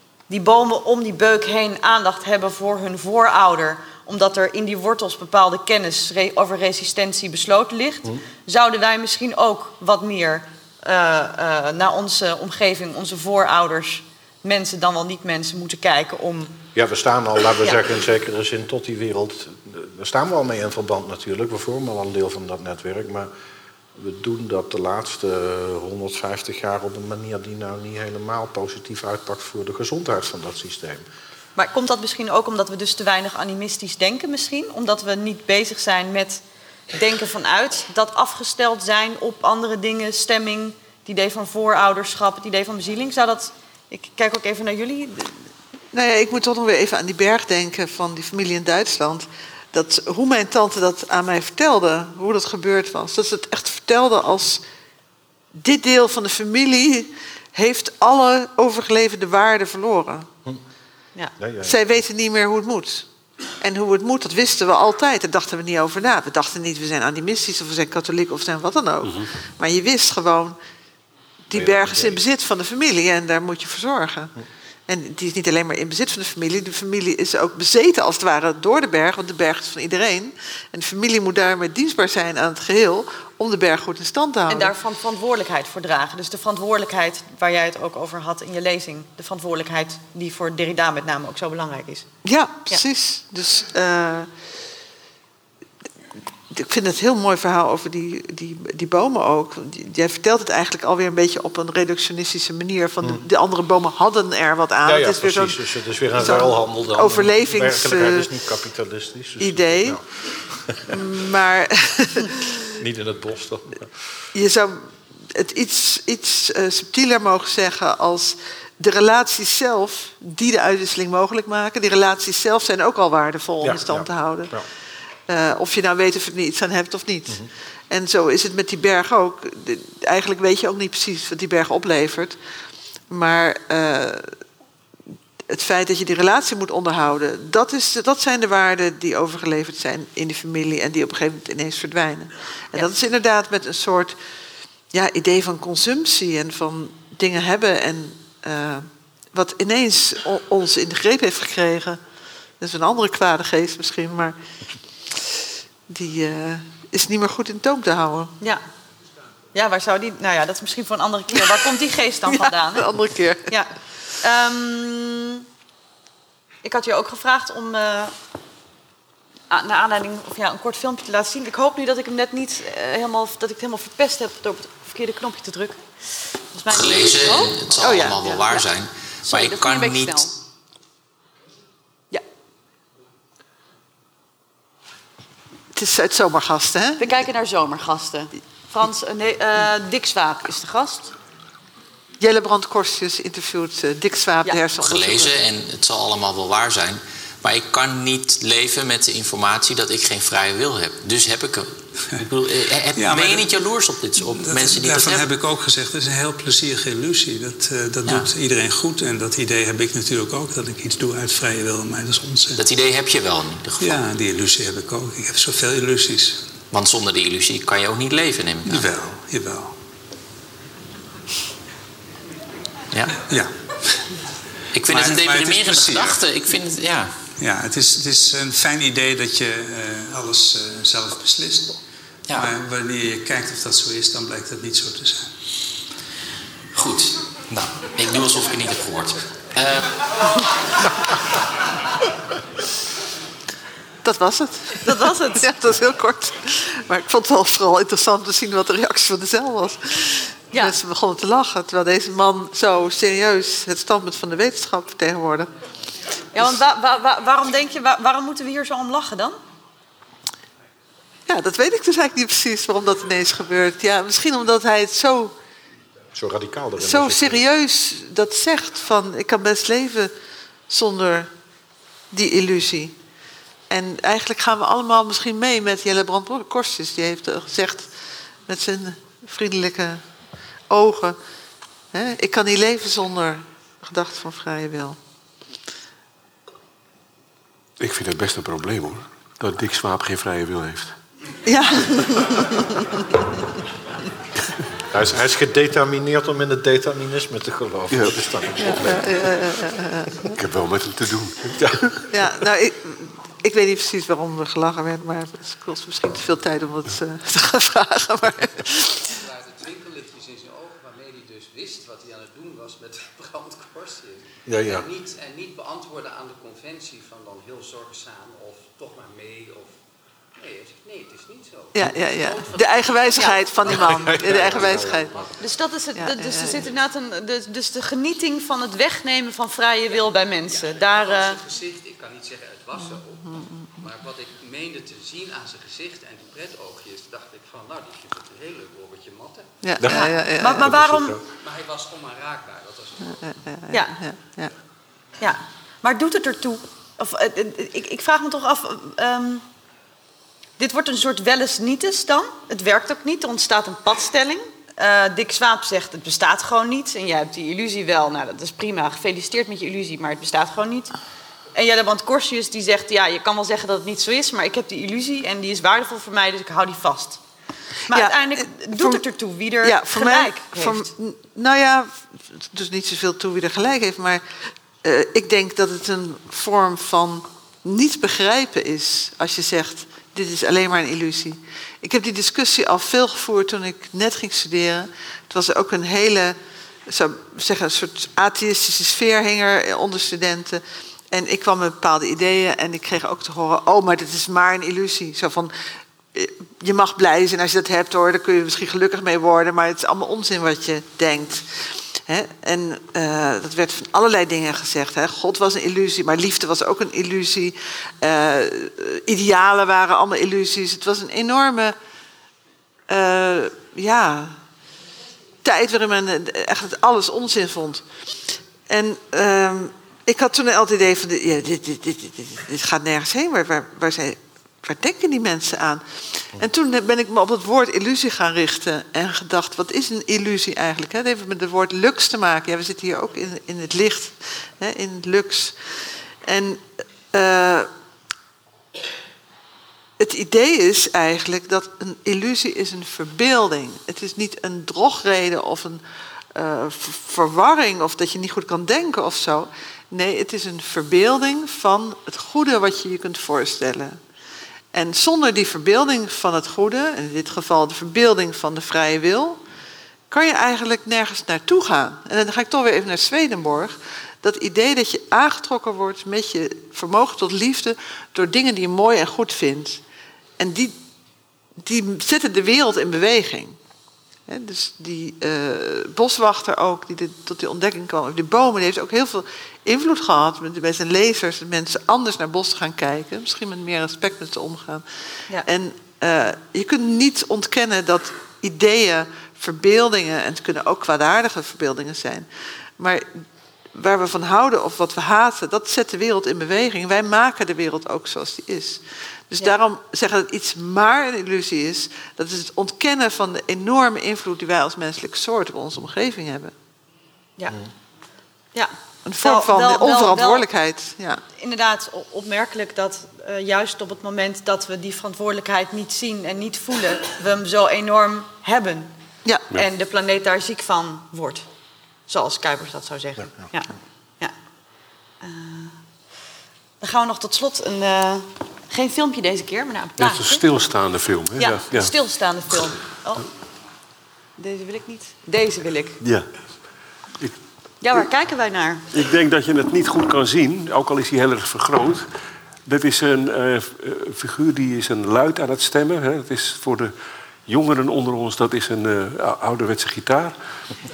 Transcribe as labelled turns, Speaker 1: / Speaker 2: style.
Speaker 1: die bomen om die beuk heen aandacht hebben voor hun voorouder, omdat er in die wortels bepaalde kennis re- over resistentie besloten ligt, zouden wij misschien ook wat meer naar onze omgeving, onze voorouders, mensen dan wel niet mensen, moeten kijken om.
Speaker 2: Ja, we staan al, laten we
Speaker 1: Ja.
Speaker 2: zeggen, in zekere zin tot die wereld. Daar staan we al mee in verband natuurlijk. We vormen al een deel van dat netwerk. Maar we doen dat de laatste 150 jaar op een manier die nou niet helemaal positief uitpakt voor de gezondheid van dat systeem.
Speaker 1: Maar komt dat misschien ook omdat we dus te weinig animistisch denken misschien? Omdat we niet bezig zijn met denken vanuit, dat afgesteld zijn op andere dingen, stemming, het idee van voorouderschap, het idee van bezieling. Zou dat... Ik kijk ook even naar jullie.
Speaker 3: Nou ja, ik moet toch nog weer even aan die berg denken van die familie in Duitsland. Dat, hoe mijn tante dat aan mij vertelde, hoe dat gebeurd was. Dat ze het echt vertelde als... dit deel van de familie heeft alle overgeleverde waarden verloren.
Speaker 1: Ja.
Speaker 2: Ja, ja, ja.
Speaker 3: Zij weten niet meer hoe het moet. En hoe het moet, dat wisten we altijd. Daar dachten we niet over na. We dachten niet, we zijn animistisch of we zijn katholiek of we zijn wat dan ook. Maar je wist gewoon, die berg is in bezit van de familie en daar moet je voor zorgen. En die is niet alleen maar in bezit van de familie. De familie is ook bezeten als het ware door de berg, want de berg is van iedereen. En de familie moet daarmee dienstbaar zijn aan het geheel om de berg goed in stand te
Speaker 1: En
Speaker 3: houden.
Speaker 1: daarvan verantwoordelijkheid voor dragen. Dus de verantwoordelijkheid waar jij het ook over had in je lezing. De verantwoordelijkheid die voor Derrida met name ook zo belangrijk is.
Speaker 3: Ja, precies. Dus eh, ik vind het een heel mooi verhaal over die, die, die bomen ook. Jij vertelt het eigenlijk alweer een beetje op een reductionistische manier. Van de, de andere bomen hadden er wat aan.
Speaker 2: Ja, ja,
Speaker 3: het is weer
Speaker 2: precies. Dus het is weer een ruilhandel dan.
Speaker 3: overlevings,
Speaker 2: Werkelijkheid is
Speaker 3: eh,
Speaker 2: niet kapitalistisch. dus-
Speaker 3: idee.
Speaker 2: ja,
Speaker 3: Maar
Speaker 2: niet in het bos dan.
Speaker 3: je zou het iets, iets eh, subtieler mogen zeggen als de relaties zelf die de uitwisseling mogelijk maken. Die relaties zelf zijn ook al waardevol om
Speaker 2: Ja,
Speaker 3: in stand
Speaker 2: ja.
Speaker 3: te houden.
Speaker 2: Ja.
Speaker 3: Eh, of je nou weet of je er iets aan hebt of niet. En zo is het met die berg ook. De- eigenlijk weet je ook niet precies wat die berg oplevert. Maar eh, het feit dat je die relatie moet onderhouden... Dat, is, dat zijn de waarden die overgeleverd zijn in die familie... en die op een gegeven moment ineens verdwijnen. En
Speaker 1: Ja.
Speaker 3: dat is inderdaad met een soort ja, idee van consumptie... en van dingen hebben en... eh, wat ineens ons in de greep heeft gekregen. Dat is een andere kwade geest misschien, maar die eh, is niet meer goed in toom te houden.
Speaker 1: Ja. Ja, waar zou die... Nou ja, dat is misschien voor een andere keer. Waar komt die geest dan vandaan?
Speaker 3: Ja, een andere keer.
Speaker 1: Ja. Ehm, ik had je ook gevraagd om uh, naar aanleiding of ja, een kort filmpje te laten zien. Ik hoop nu dat ik hem net niet eh, helemaal dat ik het helemaal verpest heb door op het verkeerde knopje te drukken. Volgens mij
Speaker 4: gelezen
Speaker 1: Oh.
Speaker 4: en het zal
Speaker 3: Oh ja,
Speaker 4: allemaal wel
Speaker 3: ja,
Speaker 4: waar
Speaker 3: ja.
Speaker 4: zijn.
Speaker 1: Sorry,
Speaker 4: maar ik kan niet.
Speaker 1: snel.
Speaker 3: Het is uit zomergasten, hè?
Speaker 1: we kijken naar zomergasten. Frans, eh, nee, eh, Dick Swaap is de gast.
Speaker 3: Jelle Brand Korstjes interviewt eh, Dick Swaap,
Speaker 1: Ja,
Speaker 3: de hersenonderzoeker.
Speaker 4: gelezen en het zal allemaal wel waar zijn. Maar ik kan niet leven met de informatie dat ik geen vrije wil heb. Dus heb ik hem. Ik bedoel, eh, heb,
Speaker 5: Ja,
Speaker 4: ben je niet jaloers op, dit, op
Speaker 5: Dat-
Speaker 4: mensen die dat
Speaker 5: daarvan heb ik ook gezegd, dat is een heel plezierige illusie. Dat, eh, dat
Speaker 4: Ja.
Speaker 5: doet iedereen goed. En dat idee heb ik natuurlijk ook, dat ik iets doe uit vrije wil. Maar dat is onzin.
Speaker 4: Dat idee heb je wel in ieder geval.
Speaker 5: Ja, die illusie heb ik ook. Ik heb zoveel illusies.
Speaker 4: Want zonder die illusie kan je ook niet leven, neem ik aan.
Speaker 5: Jawel, jawel.
Speaker 4: Ja?
Speaker 5: Ja.
Speaker 4: Ik vind
Speaker 5: Maar-
Speaker 4: het een deprimerende gedachte. Ik vind het, ja.
Speaker 5: Ja, het is, het is een fijn idee dat je eh, alles eh, zelf beslist.
Speaker 4: Ja.
Speaker 5: Maar wanneer je kijkt of dat zo is, dan blijkt dat niet zo te zijn.
Speaker 4: Goed. Nou, ik doe alsof ik het niet heb gehoord. Eh,
Speaker 3: Dat was het.
Speaker 1: Dat was het.
Speaker 3: Ja, dat is heel kort. Maar ik vond het wel vooral interessant te zien wat de reactie van de cel was.
Speaker 1: Ja.
Speaker 3: Mensen begonnen te lachen, terwijl deze man zo serieus het standpunt van de wetenschap vertegenwoordigt.
Speaker 1: Ja, want wa- wa- wa- waarom denk je, wa- waarom moeten we hier zo om lachen dan?
Speaker 3: Ja, dat weet ik dus eigenlijk niet precies waarom dat ineens gebeurt. Ja, misschien omdat hij het zo,
Speaker 2: Zo radicaal erin.
Speaker 3: zo serieus dat zegt van ik kan best leven zonder die illusie. En eigenlijk gaan we allemaal misschien mee met Jelle Brand Korstjes. Die heeft gezegd met zijn vriendelijke ogen... Hè, ik kan niet leven zonder gedachte van vrije wil.
Speaker 6: Ik vind het best een probleem hoor. Dat Dick Swaap geen vrije wil heeft.
Speaker 3: Ja,
Speaker 2: Hij is, hij is gedetermineerd om in het determinisme te geloven.
Speaker 6: Ja.
Speaker 2: Dat is dan een probleem.
Speaker 6: Ik heb wel met hem te doen.
Speaker 3: ja nou, ik, ik weet niet precies waarom er gelachen werd... maar het kost misschien te veel tijd om het eh, te gaan vragen. Maar...
Speaker 7: de twinkellichtjes in zijn ogen waarmee hij dus wist wat hij aan het doen was met brandkorstjes.
Speaker 2: Ja, ja.
Speaker 7: En, niet, en niet beantwoorden aan de conventie van dan heel zorgzaam of toch maar mee of... Nee, het is niet zo.
Speaker 3: Ja, ja, ja. De eigenwijzigheid van die man. De eigenwijzigheid.
Speaker 1: Dus, dat is het, dus er zit inderdaad een, dus, dus de genieting van het wegnemen van vrije wil bij mensen. Daar, eh,
Speaker 7: zijn gezicht, ik kan niet zeggen het was zo, maar wat ik meende te zien aan zijn gezicht en die pretoogjes, dacht ik van, nou, die vindt het een heel leuk Robertje Matten.
Speaker 3: Ja, ja, ja, ja,
Speaker 1: maar, maar waarom...
Speaker 7: Maar hij was onaanraakbaar, dat was het.
Speaker 1: Ja,
Speaker 3: ja, ja.
Speaker 1: ja. Maar doet het ertoe? Of, eh, eh, ik, ik vraag me toch af... ehm, dit wordt een soort welles nietes dan. Het werkt ook niet. Er ontstaat een padstelling. Eh, Dick Swaap zegt het bestaat gewoon niet. En jij hebt die illusie wel. Nou, dat is prima. Gefeliciteerd met je illusie, maar het bestaat gewoon niet. En Jelle Brand Korsius die zegt... ja, je kan wel zeggen dat het niet zo is... maar ik heb die illusie en die is waardevol voor mij... dus ik hou die vast. Maar
Speaker 3: Ja,
Speaker 1: uiteindelijk doet
Speaker 3: voor-
Speaker 1: het ertoe wie er
Speaker 3: Ja, voor
Speaker 1: gelijk
Speaker 3: mij,
Speaker 1: heeft.
Speaker 3: voor, nou ja, dus niet zoveel toe wie er gelijk heeft, maar eh, ik denk dat het een vorm van niet begrijpen is als je zegt, dit is alleen maar een illusie. Ik heb die discussie al veel gevoerd toen ik net ging studeren. Het was ook een hele, zou zeggen, een soort atheïstische sfeer hing er onder studenten. En ik kwam met bepaalde ideeën en ik kreeg ook te horen, oh, maar dit is maar een illusie. Zo van, eh, je mag blij zijn als je dat hebt hoor, daar kun je misschien gelukkig mee worden, maar het is allemaal onzin wat je denkt. En eh, dat werd van allerlei dingen gezegd. Hè? God was een illusie, maar liefde was ook een illusie. Eh, idealen waren allemaal illusies. Het was een enorme ja, tijd waarin men echt alles onzin vond. En ehm, ik had toen al het idee van, ja, dit, dit, dit, dit, gaat nergens heen. Waar, waar, waar, zijn, waar denken die mensen aan? En toen ben ik me op het woord illusie gaan richten en gedacht, wat is een illusie eigenlijk? Het heeft met het woord lux te maken. Ja, we zitten hier ook in, in het licht, in het lux. En eh, het idee is eigenlijk dat een illusie is een verbeelding. Het is niet een drogreden of een eh, ver- verwarring of dat je niet goed kan denken of zo. Nee, het is een verbeelding van het goede wat je je kunt voorstellen. En zonder die verbeelding van het goede, in dit geval de verbeelding van de vrije wil, kan je eigenlijk nergens naartoe gaan. En dan ga ik toch weer even naar Swedenborg. Dat idee dat je aangetrokken wordt met je vermogen tot liefde door dingen die je mooi en goed vindt. En die, die zetten de wereld in beweging. Dus die eh, boswachter ook, die dit- tot die ontdekking kwam, over die bomen, die heeft ook heel veel invloed gehad met, bij zijn lezers. Dat mensen anders naar bos gaan kijken, misschien met meer respect met ze omgaan.
Speaker 1: Ja.
Speaker 3: En eh, je kunt niet ontkennen dat ideeën, verbeeldingen, en het kunnen ook kwaadaardige verbeeldingen zijn, maar waar we van houden of wat we haten, dat zet de wereld in beweging. Wij maken de wereld ook zoals die is. Dus
Speaker 1: Ja.
Speaker 3: daarom zeggen dat iets maar een illusie is, dat is het ontkennen van de enorme invloed die wij als menselijke soort op onze omgeving hebben.
Speaker 1: Ja. ja.
Speaker 3: Een vorm
Speaker 1: Wel-
Speaker 3: van
Speaker 1: wel- wel-
Speaker 3: onverantwoordelijkheid. Ja.
Speaker 1: inderdaad opmerkelijk dat eh, juist op het moment dat we die verantwoordelijkheid niet zien en niet voelen, we hem zo enorm hebben.
Speaker 3: Ja.
Speaker 1: En de planeet daar ziek van wordt. Zoals Kuipers dat zou zeggen. Ja. ja. Eh, dan gaan we nog tot slot een, eh, Geen filmpje deze keer, maar nou, een
Speaker 6: Dat is
Speaker 1: plaatje.
Speaker 6: een stilstaande film. Hè?
Speaker 1: Ja, een stilstaande film. Oh. Deze wil ik niet. Deze wil ik.
Speaker 6: ja.
Speaker 1: Ja, waar kijken wij naar?
Speaker 6: Ik denk dat je het niet goed kan zien, ook al is hij heel erg vergroot. Dit is een eh, eh, figuur die is een luid aan het stemmen. Hè. Het is voor de jongeren onder ons, dat is een eh, ou- ouderwetse gitaar.